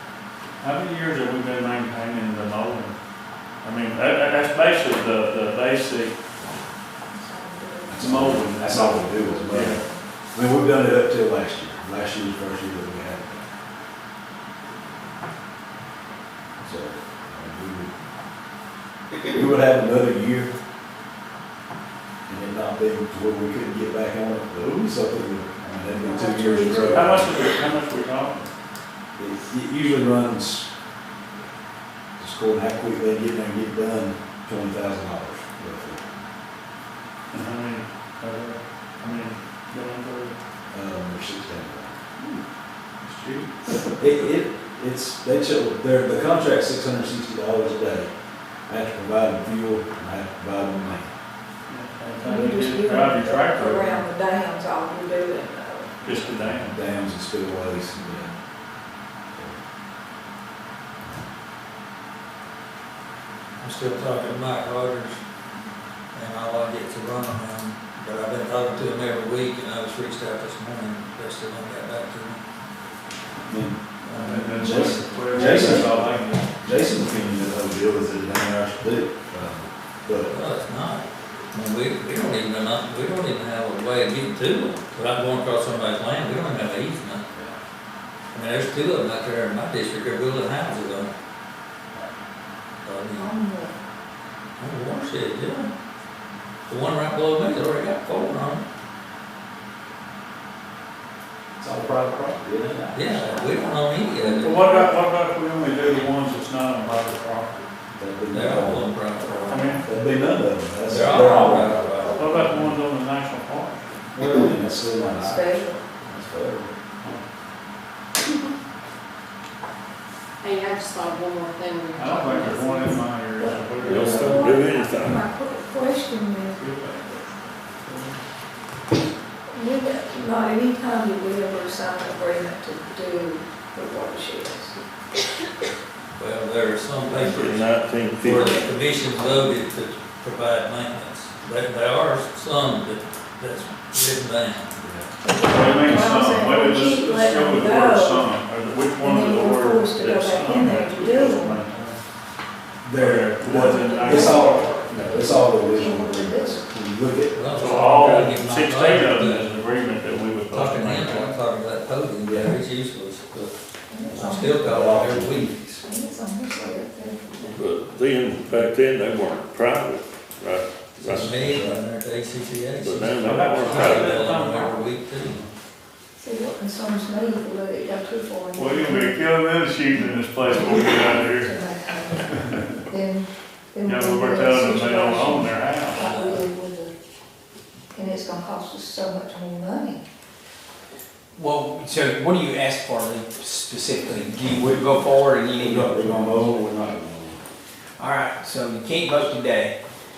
How many years have we been maintaining the mowing? I mean, that, that- that's basically the, the basic That's all- mowing. That's all we do is mow. Yeah. I mean, we've done it up till last year. Last year was the first year that we had. it. So, I mean, we would, we would have another year. And it not be to where we couldn't get back on it, but it was something, I mean, that'd be two years in a row. How much, are we- how much we talking? It it usually runs, just according to how quick they get there and get done, twenty thousand dollars roughly. And how many, uh, I mean, going for, Um, or sixteen. it's cheap. It, it, it's, they chill, their, the contract's six hundred and sixty dollars a day. I have to provide them fuel, and I have to provide them money. I We think you just just drive your tractor, Around the dams, all we do, and, uh, just a damn. dams and uh, spillways, yeah. I'm still talking to Mike Rogers, and all I get to run on him, but I've been talking to him every week, and I was reached out this morning, they still haven't got back to me. And And Um, then Jason- whatever- Jason- that's all I can do. Jason's opinion of the whole deal is that it ain't ours to do, um, but, Well, it's not, I mean, we, we don't even, know- we don't even have a way of getting to them, without going across somebody's land, we don't even have an easement. I mean, there's two of them out there in my district, they're building houses on. it. So, I mean, on the- on the watershed, yeah. The one right below me, they already got four on it. it's all private property, isn't it? Yeah, we don't own any of But it, what about, what about if we only do the ones that's not on private property? That'd be, they're all that'd on private property. I mean, be none of them. That's- They're all private property. what about the ones on the national park? Well, and that's still not ours. special. That's fair. Hey, I just thought of one more thing. we were I don't think talking there's about. one in my area. that would- Yes, sir. do So my- anything. My qu- question is, we, got- not any time did we ever sign an agreement to do the watersheds. Well, there are some papers Nineteen where fifty, the commission voted to provide maintenance. There, there are some that, that's written down. What do you mean Well, I'm some? saying Wait, we let's, let's keep go letting with the them word go, some, or the- which one and of the then we're words forced to go that's back in some? there to do them. There, Wasn't- it's all, no, it's all the original agreements. When you look at, So all sixteen of them is an agreement that we was supposed Talking to to him, make. I'm talking about podium, Yeah. yeah, it's useless, but And it's I'm on- still calling every week. and it's on this way up there. but then, back then, they weren't private, right? It's Right. me, and there's ACCA. But now they I'm weren't private. calling them every week too. See, what concerns me, the way it got too far. in- Well, you're gonna be killing them sheep in this place when we get out of here. Then, You then. know, we'll we were get a telling them they don't situation own their house. like we did with the- And it's gonna cost us so much more money. Well, so what do you ask for specifically? Do you would go forward and you we're need not, we're to? gonna mow, we're not gonna mow. All right, so you can't vote today,